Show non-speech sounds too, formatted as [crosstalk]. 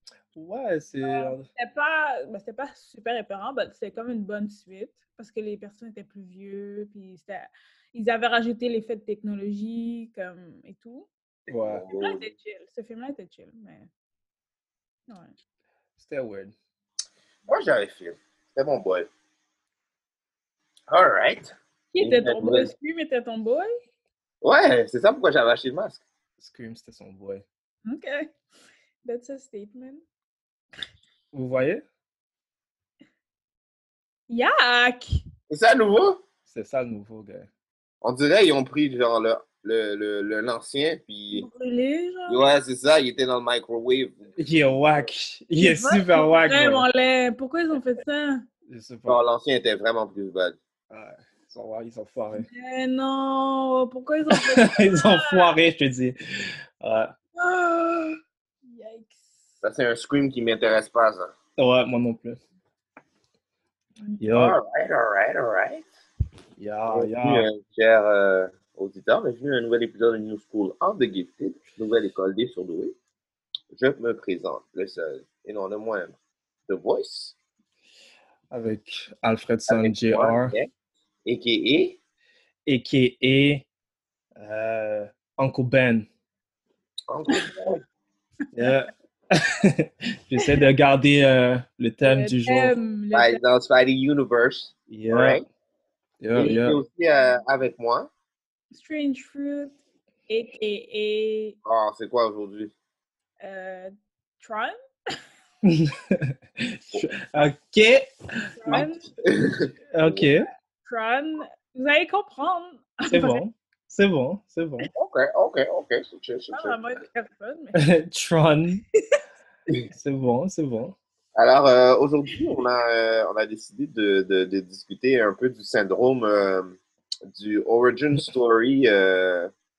Ouais, c'est. euh, C'était pas, ben, c'était pas super épeurant, mais c'était comme une bonne suite parce que les personnes étaient plus vieux, puis c'était- ils avaient rajouté l'effet de technologie comme, et tout. Ouais. Ce film-là était chill. Ce film-là était chill, mais. Ouais. C'était weird. Moi, j'avais fait. C'était mon boy. Alright. Qui Oui, était la ton boy? nouvelle. Scream était ton boy? Ouais, c'est ça pourquoi j'avais acheté le masque. Scream, c'était son boy. OK. That's a statement. Vous voyez? Yak! C'est ça nouveau? C'est ça le nouveau gars. On dirait ils ont pris genre le le- le- le- l'ancien, puis. Brûlé, genre. Ouais, c'est ça, il était dans le microwave. Il est wack. Il est Les votes super sont wack. Vraiment bro. laid. Pourquoi ils ont fait ça? Je sais pas. Genre, l'ancien était vraiment plus bad. Ouais, Ils sont wack, ils sont foirés. Eh non! Pourquoi ils ont fait ça? ils sont foirés, je te dis. Ouais. Ah! Yikes! Ça, c'est un scream qui m'intéresse pas, ça. Ouais, moi non plus. Yo, Alright, alright, alright. yo, Bienvenue, yo. euh, chers euh, auditeurs, bienvenue à un nouvel épisode de New School of the Gifted, nouvelle école des surdoués. Je me présente, le seul, et non le moindre, The Voice. Avec Alfredson moi, Jr. Nick, A.K.A. a.k.a. euh, Uncle Ben. Uncle Yeah. [laughs] J'essaie de garder euh, le thème Le du jour. thème, le Ben, thème. dans Spidey Universe. Yeah. Right. Yeah, et yeah. il est aussi euh, avec moi. Strange Fruit, a.k.a. Ah, c'est quoi aujourd'hui? euh, Tron. ok, Tron. ok. Tron. Vous allez comprendre. C'est bon. C'est bon, c'est bon. [laughs] Ok, ok, ok, c'est chill, c'est Pas chill. la bonne personne, mais Tron. C'est bon, c'est bon. Alors, euh, aujourd'hui, on, a, euh, on a décidé de, de- de discuter un peu du syndrome euh, du origin story euh,